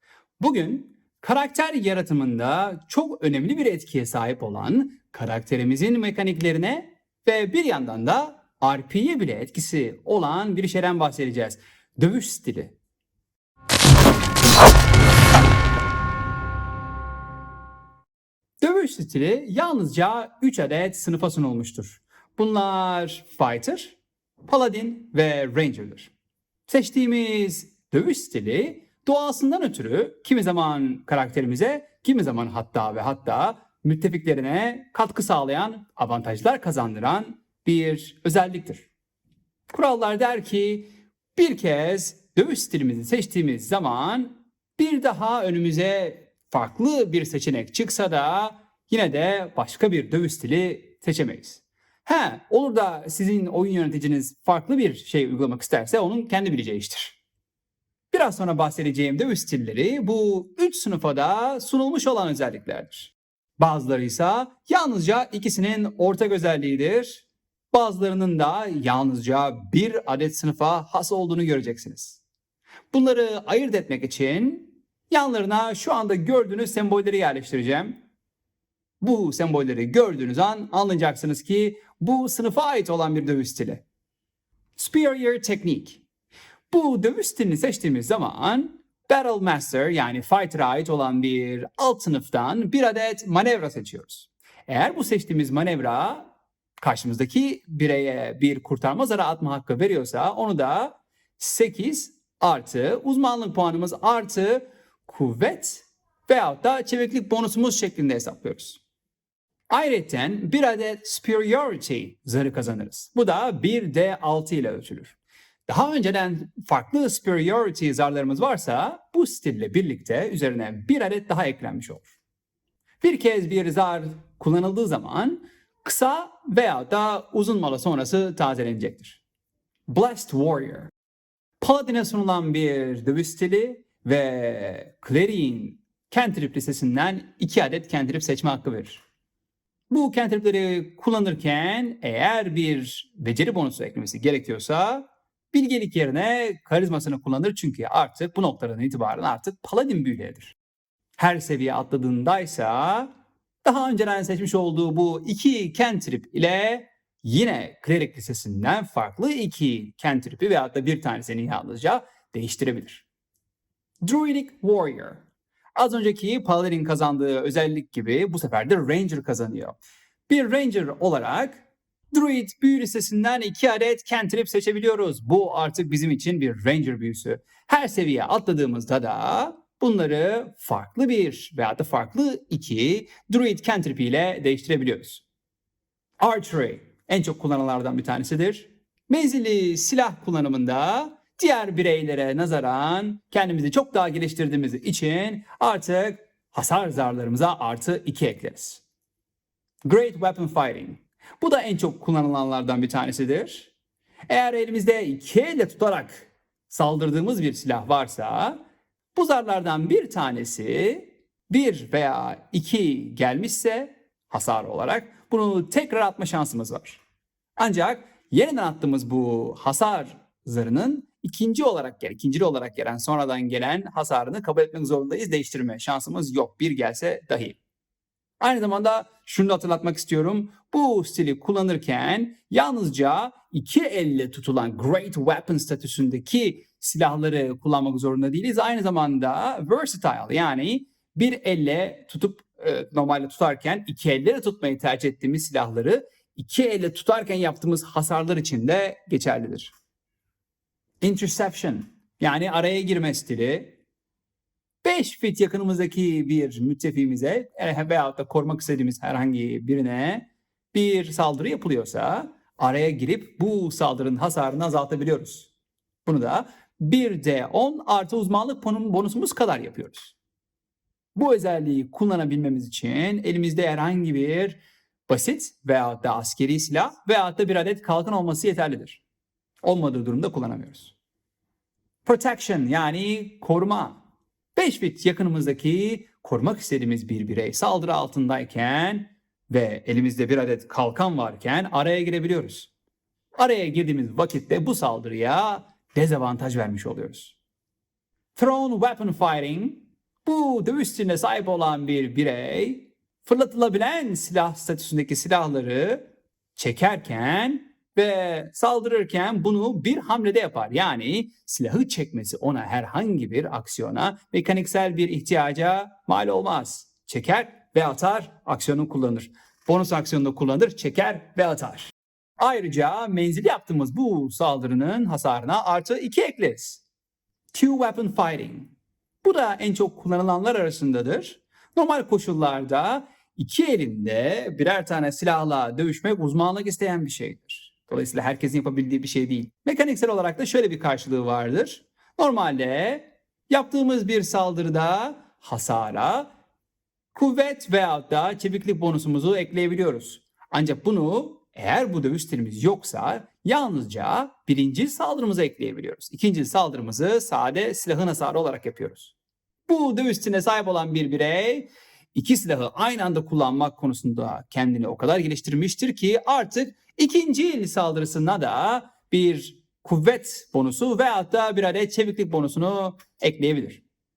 Bugün karakter yaratımında çok önemli bir etkiye sahip olan karakterimizin mekaniklerine ve bir yandan da RP'ye bile etkisi olan bir şeyden bahsedeceğiz. Dövüş stili. Dövüş stili yalnızca 3 adet sınıfa sunulmuştur. Bunlar Fighter, Paladin ve Ranger'dır. Seçtiğimiz dövüş stili doğasından ötürü kimi zaman karakterimize, kimi zaman hatta ve hatta müttefiklerine katkı sağlayan, avantajlar kazandıran bir özelliktir. Kurallar der ki bir kez dövüş stilimizi seçtiğimiz zaman bir daha önümüze farklı bir seçenek çıksa da yine de başka bir dövüş stili seçemeyiz. He, olur da sizin oyun yöneticiniz farklı bir şey uygulamak isterse onun kendi bileceği iştir. Biraz sonra bahsedeceğim dövüş stilleri bu üç sınıfa da sunulmuş olan özelliklerdir. Bazıları ise yalnızca ikisinin ortak özelliğidir. Bazılarının da yalnızca bir adet sınıfa has olduğunu göreceksiniz. Bunları ayırt etmek için yanlarına şu anda gördüğünüz sembolleri yerleştireceğim. Bu sembolleri gördüğünüz an anlayacaksınız ki bu sınıfa ait olan bir dövüş stili. Superior Technique. Bu dövüş stilini seçtiğimiz zaman Battle Master yani Fighter'a ait olan bir alt sınıftan bir adet manevra seçiyoruz. Eğer bu seçtiğimiz manevra karşımızdaki bireye bir kurtarma zarı atma hakkı veriyorsa onu da 8 artı uzmanlık puanımız artı kuvvet veyahut da çeviklik bonusumuz şeklinde hesaplıyoruz. Ayrıca bir adet superiority zarı kazanırız. Bu da 1D6 ile ölçülür. Daha önceden farklı superiority zarlarımız varsa bu stille birlikte üzerine bir adet daha eklenmiş olur. Bir kez bir zar kullanıldığı zaman kısa veya da uzun mola sonrası tazelenecektir. Blessed Warrior Paladin'e sunulan bir dövüş stili ve Cleric'in cantrip listesinden iki adet cantrip seçme hakkı verir. Bu cantripleri kullanırken eğer bir beceri bonusu eklemesi gerekiyorsa bilgelik yerine karizmasını kullanır çünkü artık bu noktadan itibaren artık paladin büyüleridir. Her seviye atladığındaysa daha önceden seçmiş olduğu bu iki cantrip ile yine klerik listesinden farklı iki cantrip'i veyahut da bir tanesini yalnızca değiştirebilir. Druidic Warrior Az önceki Paladin kazandığı özellik gibi bu sefer de Ranger kazanıyor. Bir Ranger olarak Druid büyü listesinden iki adet cantrip seçebiliyoruz. Bu artık bizim için bir Ranger büyüsü. Her seviye atladığımızda da bunları farklı bir veya da farklı iki Druid cantrip ile değiştirebiliyoruz. Archery en çok kullanılanlardan bir tanesidir. Menzilli silah kullanımında diğer bireylere nazaran kendimizi çok daha geliştirdiğimiz için artık hasar zarlarımıza artı 2 ekleriz. Great Weapon Fighting. Bu da en çok kullanılanlardan bir tanesidir. Eğer elimizde iki elle tutarak saldırdığımız bir silah varsa bu zarlardan bir tanesi bir veya iki gelmişse hasar olarak bunu tekrar atma şansımız var. Ancak yeniden attığımız bu hasar zarının ikinci olarak gelen, ikincili olarak gelen sonradan gelen hasarını kabul etmek zorundayız. Değiştirme şansımız yok. Bir gelse dahi. Aynı zamanda şunu da hatırlatmak istiyorum. Bu stili kullanırken yalnızca iki elle tutulan Great Weapon statüsündeki silahları kullanmak zorunda değiliz. Aynı zamanda versatile yani bir elle tutup e, normalde tutarken iki elle tutmayı tercih ettiğimiz silahları iki elle tutarken yaptığımız hasarlar için de geçerlidir. Interception yani araya girme stili 5 fit yakınımızdaki bir müttefiğimize e, veyahut da korumak istediğimiz herhangi birine bir saldırı yapılıyorsa araya girip bu saldırının hasarını azaltabiliyoruz. Bunu da 1D10 artı uzmanlık bonusumuz kadar yapıyoruz. Bu özelliği kullanabilmemiz için elimizde herhangi bir basit veyahut da askeri silah veyahut da bir adet kalkan olması yeterlidir. Olmadığı durumda kullanamıyoruz. Protection yani koruma. 5 fit yakınımızdaki korumak istediğimiz bir birey saldırı altındayken ve elimizde bir adet kalkan varken araya girebiliyoruz. Araya girdiğimiz vakitte bu saldırıya dezavantaj vermiş oluyoruz. Thrown weapon fighting bu dövüş stiline sahip olan bir birey fırlatılabilen silah statüsündeki silahları çekerken ve saldırırken bunu bir hamlede yapar. Yani silahı çekmesi ona herhangi bir aksiyona, mekaniksel bir ihtiyaca mal olmaz. Çeker ve atar, aksiyonu kullanır. Bonus aksiyonunu kullanır, çeker ve atar. Ayrıca menzili yaptığımız bu saldırının hasarına artı 2 ekleriz. Two weapon fighting. Bu da en çok kullanılanlar arasındadır. Normal koşullarda iki elinde birer tane silahla dövüşmek uzmanlık isteyen bir şeydir. Dolayısıyla herkesin yapabildiği bir şey değil. Mekaniksel olarak da şöyle bir karşılığı vardır. Normalde yaptığımız bir saldırıda hasara kuvvet veyahut da çeviklik bonusumuzu ekleyebiliyoruz. Ancak bunu eğer bu dövüş stilimiz yoksa yalnızca birinci saldırımıza ekleyebiliyoruz. İkinci saldırımızı sade silahın hasarı olarak yapıyoruz. Bu dövüş stiline sahip olan bir birey iki silahı aynı anda kullanmak konusunda kendini o kadar geliştirmiştir ki artık ikinci el saldırısına da bir kuvvet bonusu veyahut da bir adet çeviklik bonusunu ekleyebilir.